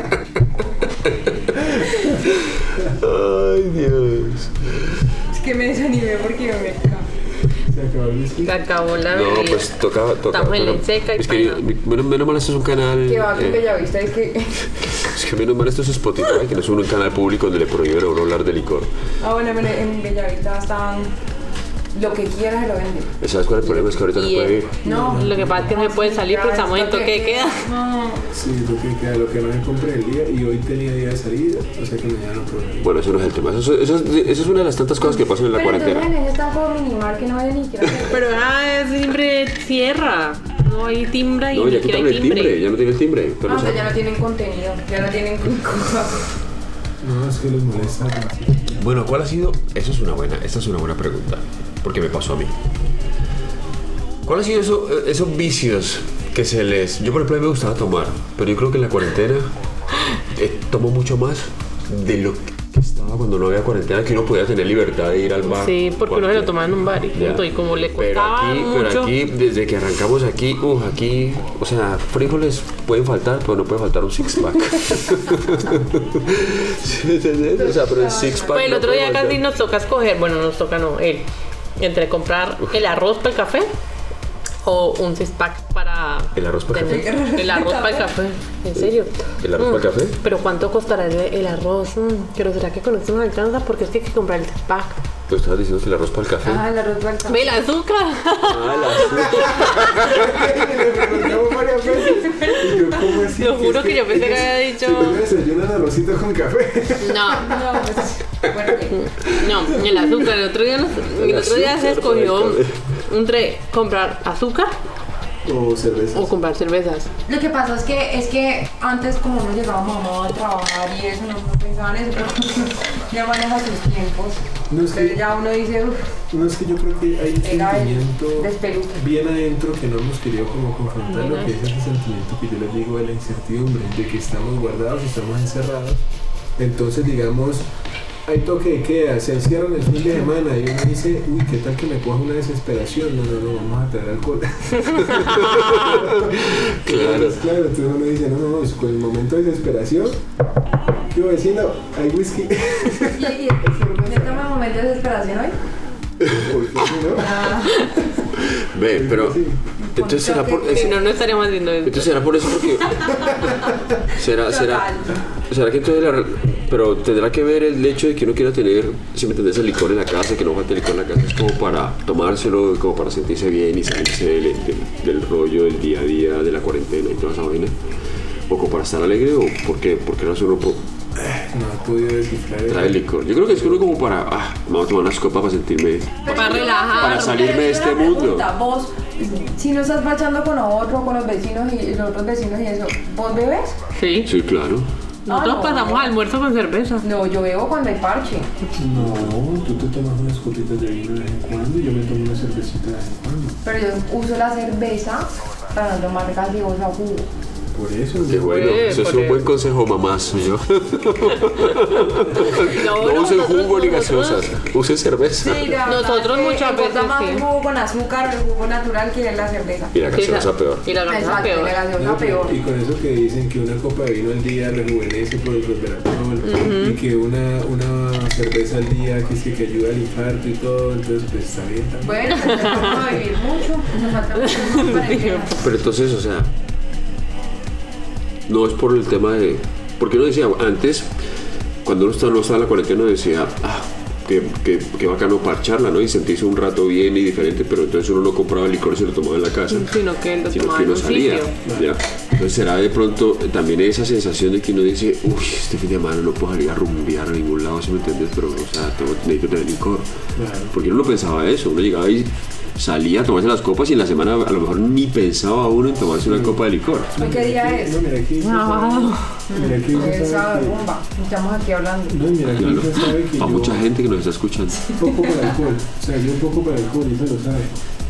Ay, Dios. Es que me desanimé porque yo me Se acabó el whisky. Se acabó la No, bebida. pues toca, toca. Estamos en pero- leche seca y es que pan. menos, menos mal esto es un canal... Que va eh, con Bella Vista, es que. Es que menos mal esto es Spotify, que no es un canal público donde le prohíben a uno hablar de licor. Ah, bueno, pero en Bella Vista están. Lo que quieras se lo venden. ¿Sabes cuál es el problema? Es que ahorita no Y puede el- ir. No. Lo que pasa es que no se puede salir, pues estamos en toque de queda. No. Sí, lo que queda, lo que no me compré el día y hoy tenía día de salida, o sea que mañana no probé. Bueno, eso no es el tema. Eso, eso es, eso es una de las tantas cosas que pasan en la Pero entonces en cuarentena. ese están como minimar que no vayan ni siquiera. Pero ah, siempre cierra. No hay timbra y No, ni ya siquiera quitaron hay el timbre, ya no tiene el timbre. Pero no No, o sea, sabe. Ah, pues ya no tienen contenido, ya no tienen cosas. No, es que los molesta. demasiado. Bueno, ¿cuál ha sido? Eso es una buena, esta es una buena pregunta, porque me pasó a mí. ¿Cuál ha sido eso- eh, esos vicios que se les... Yo por ejemplo a mí me gustaba tomar, pero yo creo que en la cuarentena eh, tomo mucho más de lo que estaba cuando no había cuarentena, que uno podía tener libertad de ir al bar. Sí, porque uno se lo Cualquier- tomaba en un bar y Ya. punto, y como le Pero costaba aquí, mucho... pero aquí, desde que arrancamos aquí, uh, aquí, o sea, frijoles pueden faltar, pero no puede faltar un six pack. ¿Sí me entendés? O sea, pero el six pack. Pues el no otro puede día casi faltar. nos toca escoger, bueno, nos toca no, él, entre comprar el arroz para el café o un six pack para... ¿El arroz para el café? Pues café? El arroz para el café, en serio. ¿El arroz Mm, para el café? Pero ¿cuánto costará el, el arroz? Mm, pero ¿será que con esto nos alcanza? Porque es que hay que comprar el six pack. Tú estabas diciendo que el arroz para el café. Ah, la ropa ¡Ve el azúcar! Ah, el azúcar. Y le preguntamos varias veces. Y yo, ¿cómo así? Lo juro que yo pensé que había dicho- Si tú desayunas pues, arrocito con café. No, No, pues. Bueno, No, el azúcar. El otro día, nos- el otro día se azúcar, escogió por el entre comprar azúcar O cerveza. o comprar cervezas. Lo que pasa es que, es que antes como uno llegaba mamá a trabajar y eso, no pensaba en eso, pero ya maneja sus tiempos. No, es que- Entonces ya uno dice, uff, No es que yo creo que hay un Pega el sentimiento despeluque. bien adentro que no hemos querido como confrontar lo que es ese sentimiento que yo les digo de la incertidumbre, de que estamos guardados, estamos encerrados. Entonces, digamos, hay toque de queda, se encierran el fin de semana y uno dice, uy, ¿qué tal que me coja una desesperación? No, no, no, vamos a traer alcohol. Claro. claro, entonces uno dice, no, no, no, es con el momento de desesperación, yo vecino, hay whisky. y, y yo tomé un momento de desesperación hoy. ¿Por qué no? Ah, Ve, pero. Sí. Entonces será por. Si es- no, no estaríamos haciendo esto. Entonces será por eso porque. Será, será. ¿Será que entonces la- Pero tendrá que ver el hecho de que uno quiera tener, si me entendés, el licor en la casa, que no falte licor en la casa, es como para tomárselo, como para sentirse bien y salirse del, del- del rollo del día a día, de la cuarentena y toda esa vaina. O como para estar alegre, o porque, porque no es uno po- No he podido descifrar eso. trae licor. Yo creo que es uno como para, ah, vamos a tomar unas copas para sentirme. Para relajar. Para salirme Pero de es este una mundo. pregunta, Vos, si no estás bachando con otro, con los vecinos y los otros vecinos y eso, ¿vos bebes? Sí. Sí, claro. Nosotros Ah, no. pasamos almuerzo con cerveza. No, yo bebo cuando hay parche. No, tú te tomas unas copitas de vino de vez en cuando y yo me tomo una cervecita de vez en cuando. Pero yo uso la cerveza para no tomar gaseosa o jugo. por eso. Qué Pues bueno, Bien, eso es por un buen eso. consejo, mamás. yo. No, No no, usen nosotros- jugo ni nosotros- gaseosas, usen cerveza. Sí, la verdad Nosotros que muchas importa veces más sí. un jugo con azúcar o un jugo natural que la cerveza. Y la gaseosa peor. Y la gaseosa Exacto, peor. la gaseosa No, pero- peor. Y con eso que dicen que una copa de vino al día rejuvenece por el resveratrol y que una, una cerveza al día que, sí que ayuda al infarto y todo, entonces pues está bien también. Bueno, pues, vamos a vivir mucho, nos falta mucho más para llegar. Pero entonces, o sea, no es por el tema de. Porque uno decía, antes, cuando uno estaba, no estaba en la cuarentena, uno decía, ah, qué, qué- qué bacano parcharla, ¿no? Y sentirse un rato bien y diferente, pero entonces uno no compraba el licor y se lo tomaba en la casa. Sino que lo sino tomaba que en uno un salía. sitio. ¿ya? Entonces será de pronto también esa sensación de que uno dice, uy, este fin de semana no puedo salir a rumbear a ningún lado, si me entiendes? Pero, o sea, tengo, necesito tener licor. Claro. Porque uno no pensaba eso, uno llegaba y salía a tomarse las copas y en la semana a lo mejor ni pensaba uno en tomarse una copa de licor. ¿Hoy qué día es? No, mira aquí. Mira aquí. El sábado, sabe bomba. Estamos aquí hablando. que- No, mira aquí. Claro. ya sabe que A yo mucha gente que nos está escuchando. poco para alcohol. O sea, yo poco para alcohol, y eso lo sabe.